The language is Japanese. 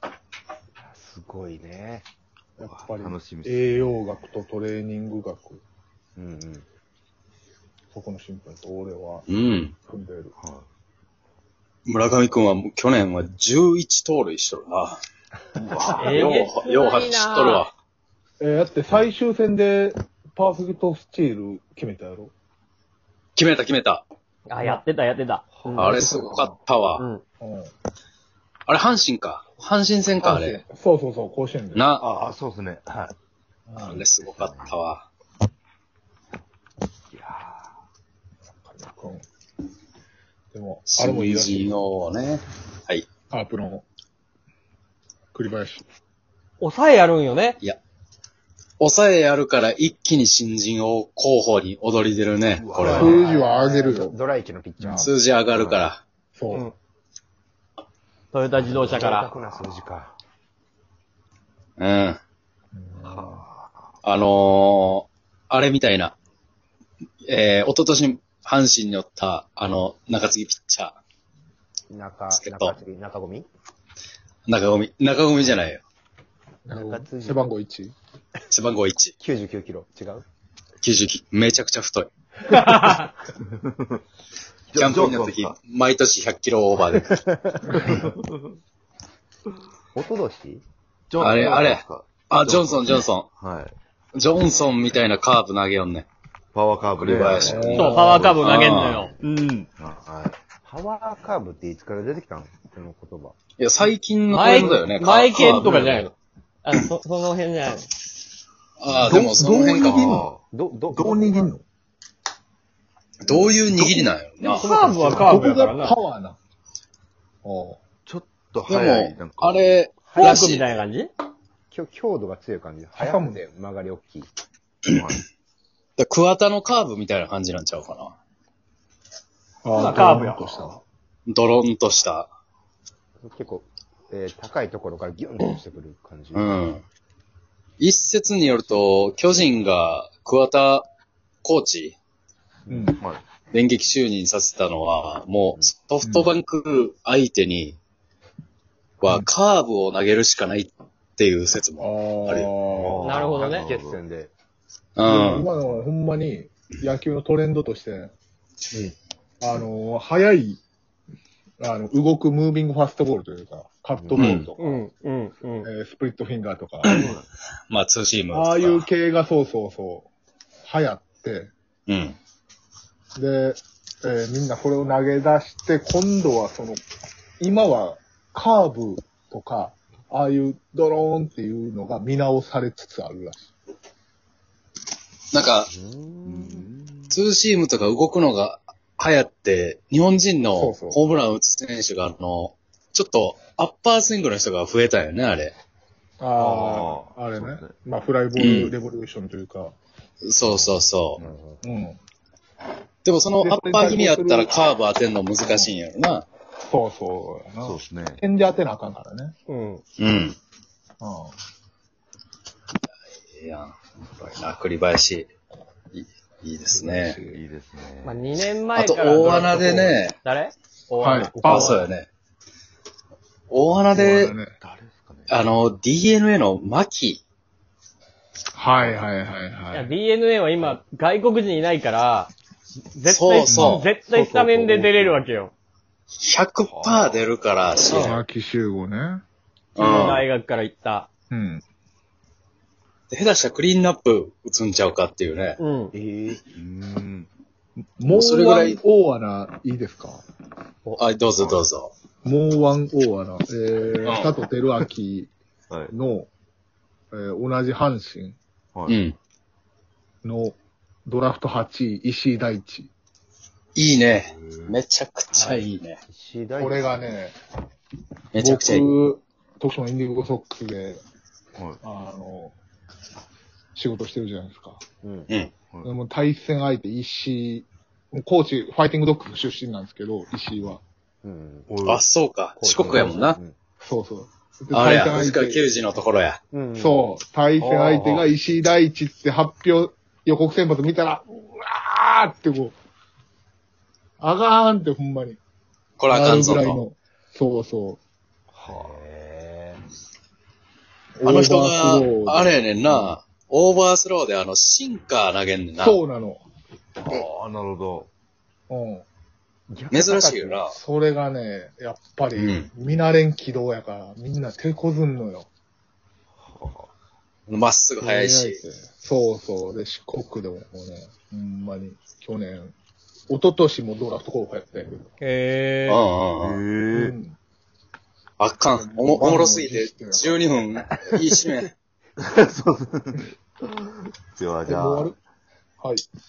すごいね。やっぱり楽しみっ、す栄養学とトレーニング学、うんうん。そこの進歩と俺はうん。踏んでる。は村上くんはもう去年は11盗塁しとるな。えよげつう、よう走っとるわ。えーだって最終戦でパーフェクトスチール決めたやろ決めた決めた。あ、やってた、やってた。うんあれすごかったうわ。ん。うん。あれ阪神か。阪神戦か、あれ。そうそうそう、甲子園で。い。な、ああ、そうっすね。はあれすごかったわ。い。いやうんでも、あれもいいらしい CG よ。のね。はい。アープの栗林。抑えやるんよね。抑えやるから一気に新人を候補に踊り出るね、これうは。数字は上げるドよ。ドライキのピッチャー。数字上がるから。そう。うんトヨタ自動車か贅ら。沢な数字か。うん。あのー、あれみたいな。えー、一昨年阪神におった、あの、中継ぎピッチャー。中、チケット中継ぎ、中込み中込、中込じゃないよ。中継ぎ背番号1。背番号1。 ?99 キロ。違う90めちゃくちゃ 太い。キじゃあャンプインの時、毎年100キロオーバーで。おととしジョンソンあれあれあ、ジョンソン、ジョンソはい。ン。ジョンソンみたいなカーブ投げよんね。パワーカーブで。栗林はそ、いうパワーカーブ投げんのよ。うん。はパワーカーブっていつから出てきたのこの言葉。いや、最近のトレ前、ンドだよね。前カー剣ブとかじゃないの。あの、そ、その辺じゃないの。ああ、でもその辺い。か。あど、どど、う握るのどういう握りなんやろでなも。カーブはカーこブこやかがらなパ。ワーな。おうちょっと早い。でなんも、かあれ、フォらークしみい。たいな感じ強強度が強い感じ。挟速むくて曲がり大きい。はい桑田のカーブみたいな感じなんちゃうかな。あカーブやドロンとしたわドロンとした。結構、えー高いところからギュンと落ちてくる感じ。うん。一説によると、巨人が桑田コーチ、うん。はい。電撃就任させたのは、もうソフトバンク相手にはカーブを投げるしかないっていう説も。ああれあ。なるほどね決戦で。ううんん。今のはほんまに野球のトレンドとして、あの、速い、あの、動くムービングファストボールというか、カットボールとか、うん、うん、うん。えースプリットフィンガーとか、まあ、ツーシームとか。ああいう系がそうそうそう、流行って、うん。で、えーみんなこれを投げ出して、今度はその、今はカーブとか、ああいうドローンっていうのが見直されつつあるらしい。なんか、うんツーシームとか動くのが流行って、日本人そのうそうホームラン打つ選手が、あの、ちょっとアッパースイングの人が増えたよね、あれ。ああ、あーあれそうねですね。まあ、フライボールレボリューションというか、そうそうそう。うん。でもそのアッパー気味やったらカーブ当てんの難しいんやろな。そうそうやな。そうですね。点で当てなあかんからね。うん。うん。ういやん。な、栗林。いいいいですね。いいですね。まあ、2年あ前と、から。大穴で。ね、誰大は穴。い。あ、そうやね。大穴で、ね誰ですかね。あの、DNA の牧。はいはいいはいはや、い。 DNA は今、外国人いないから、絶そう対、そう絶対スタメンで出れるわけよ。 100%出るから、し、そうマーキ集合ね。う大ん。学から行った。うん。下手したらクリーンナップ打つんちゃうかっていうね。うん。えー、うん。もうそれぐらいワンオーアナ、いいですかはい、どうぞどうぞ。もうワンオーアナ。えうんー、佐藤輝はい。明の、えー、同じ阪神はうい。ん。のドラフト8位、石井大地。いいね。うんめちゃくちゃいいね。石井大これがね、めちゃくちゃいい。僕、徳島インディゴソックスで、はい。あの、仕事してるじゃないですか。ううん。ん。でも対戦相手、石井、高知、ファイティングドッグス出身なんですけど、石井は。うん。おあ、そうか。四国やもんなう。ん。そうそう。であれや、対藤戦相川手球児のところや。うんそう。対戦相手が石井大地って発表、予告先発見たら、うわーってこう、あがーんってほんまに。これあかんぞなるぐと。らいの。そうそへう。あの人オーバースローでが、あれやねんな、オーバースローであの、シンカー投げんねんな。そうなの。ああ、なるほ ど。うん。ー珍しいよな。それがね、やっぱうりん、見慣れん軌道やから、みんな手こずんのよ。まっすぐ速いし。そうそう。で、四国でもね、ほんまに、去年、一昨年もドラフト候補やったんやけど。うへんー。うんうん。うええ。んあっかん。おもおもろすぎて、12分、いい締め。では、えじゃもう終わある、はい。